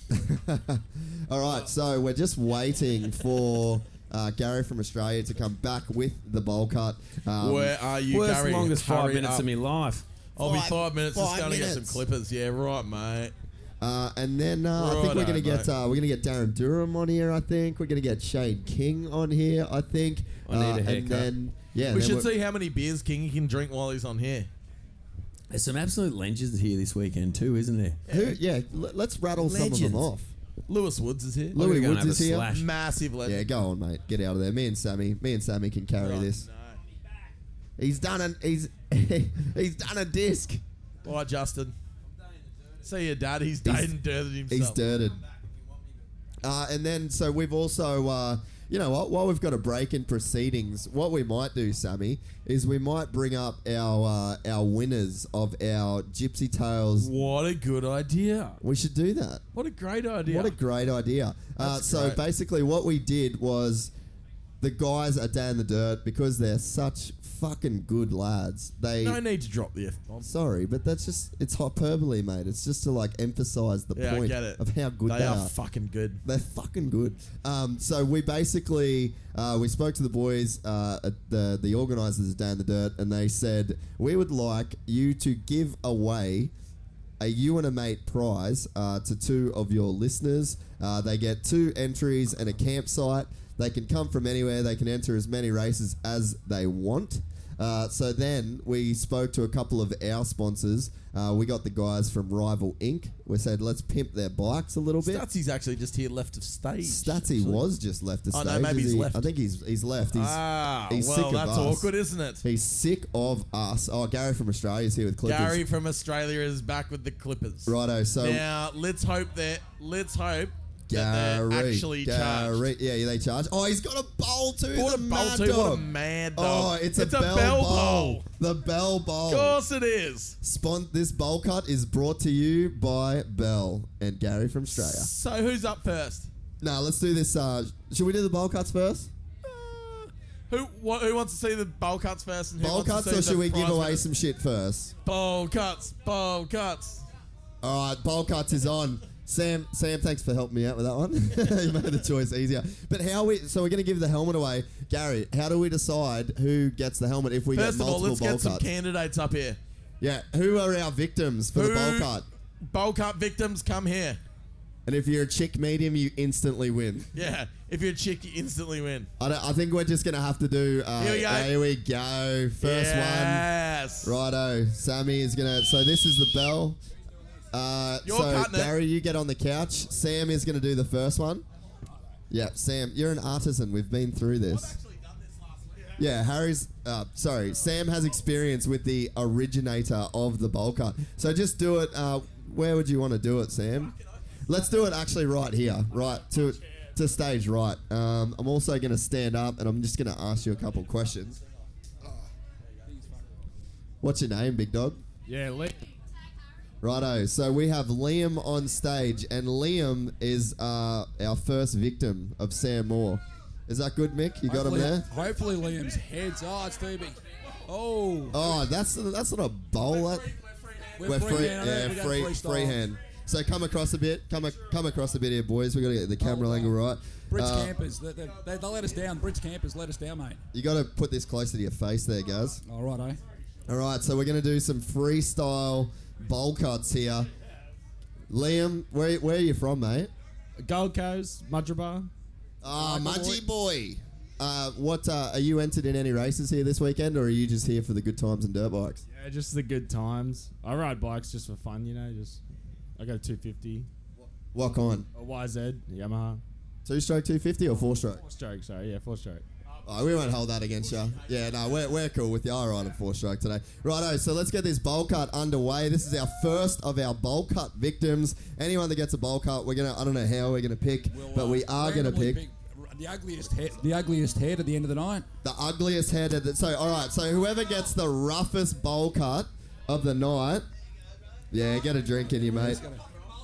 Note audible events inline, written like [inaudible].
All right, so we're just waiting for uh, Gary from Australia to come back with the bowl cut. Um, Where are you, worst Gary? longest five Hurry minutes up. of my life. I'll be Five- five minutes. five Just going to get some minutes. clippers. Yeah, right, mate. uh, and then uh, I think we're Righto, gonna get mate. uh, we're gonna get Darren Durham on here. I think we're gonna get Shane King on here. I think. I need a Uh, And haircut. then yeah, we then should we're- see how many beers King can drink while he's on here. There's some absolute legends here this weekend too, isn't there? Who, yeah, l- let's rattle some of Legends. them off. Lewis Woods is here. Louis gonna Woods have a is here. slash. Massive Yeah, legend. go on, mate. Get out of there. Me and Sammy. Me and Sammy can carry Oh, this. no. He's done an he's [laughs] he's done a disc. Bye, Justin. See your dad. He's He's- dead and dirted He's himself. dirted. Uh, and then so we've also uh, you know what while we've got a break in proceedings, what we might do, Sammy, is we might bring up our uh, our winners of our Gypsy Tales. What a good idea. We should do that. What a great idea. What a great idea. Uh, That's so great. basically, what we did was the guys at Day in the Dirt, because they're such fucking good lads, they. no need to drop the F bomb. Sorry, but that's just, it's hyperbole, mate. It's just to like emphasize the Yeah, I point get it. of how good they, they, are, fucking good. they're fucking good. Um, so we basically uh, we spoke to the boys, uh, at the the organisers of Day in the Dirt, and they said we would like you to give away a you and a mate prize uh, to two of your listeners. Uh, they get two entries and a campsite. They can come from anywhere. They can enter as many races as they want. Uh, so then we spoke to a couple of our sponsors. Uh, we got the guys from Rival Inc. We said, let's pimp their bikes a little bit. Statsy's actually just here left of stage. Statsy was just left the Oh, stage. no, maybe Is he's he- left. I think he's he's left. He's, Ah, he's well, sick of that's us. awkward, isn't it? He's sick of us. Oh, Gary from Australia is here with Clippers. Gary from Australia is back with the Clippers. Righto. So Now let's hope that let's hope that Gary, they're actually Gary, charged. yeah, they charge. Oh, he's got a bowl too. What the a bowl mad too, what a dog. mad Oh, dog. it's, a, bell, bowl. The bell bowl. Of course it is. Spon- this bowl cut is brought to you by Bell and Gary from Australia. So who's up first? Now let's do this. Uh, should we do the bowl cuts first? Who wha who wants to see the bowl cuts first? And who Bowl wants cuts, to see or the should we give prize away winners? some shit first? bowl cuts? Bowl cuts. All right, bowl cuts is on. Sam, Sam, thanks for helping me out with that one. [laughs] you made the choice easier. But how we? So we're going to give the helmet away, Gary. How do we decide who gets the helmet if we First get of all, multiple let's bowl get some cuts? candidates up here. yeah, who are our victims for the bowl Who- cut? Bowl cut victims, come here. And if you're a chick medium, you instantly win. Yeah, if you're a chick, you instantly win. I, don't, I think we're just going to have to do. Uh, Here we go. Here we go. First yes. one. Righto. Sammy is going to. So this is the bell. Uh, You're so cutting it. Gary, you get on the couch. Sam is going to do the first one. Yeah, Sam, you're an artisan. We've been through this. Yeah, Harry's. Uh, sorry, Sam has experience with the originator of the bowl cut. So just do it. Uh, where would you want to do it, Sam? Let's do it actually right here, right to to stage right. Um, I'm also going to stand up and I'm just going to ask you a couple questions. What's your name, big dog? Yeah, Lee. Righto. So we have Liam on stage, and Liam is uh, our first victim of Sam Moore. Is that good, Mick? You got him hopefully, there. Hopefully Liam's heads. Oh, it's too big. Oh. Oh, that's that's not a bowl. That we're free, hand, yeah, we got free, freestyle. free hand. So come across a bit, come a, come across a bit here, boys. We got to get the camera angle right. Bridge Uh, campers, they, they, they, they let us down. Bridge campers let us down, mate. you got to put this closer to your face, there, guys. All right, eh? All right, so we're gonna do some freestyle bowl cuts here. Liam, where where are you from, mate? Gold Coast, Mudrabar. Ah, Mudgy boy. Uh, what uh, are you entered in any races here this weekend, or are you just here for the good times and dirt bikes? Yeah, just the good times. I ride bikes just for fun, you know. Just I go 250, What kind? a YZ, Yamaha, Two stroke, two fifty, or four stroke? four stroke. Sorry, yeah, four stroke. Oh, we won't hold that against you. Yeah, no, we're, we're cool with you. All right, a four stroke today. Righto, so let's get this bowl cut underway. This is our first of our bowl cut victims. Anyone that gets a bowl cut, we're gonna. I don't know how we're gonna pick, but we are gonna uh, randomly pick, the ugliest head. The ugliest head at the end of the night. the ugliest head. Of the, so, all right, so whoever gets the roughest bowl cut of the night, yeah, get a drink in you, mate.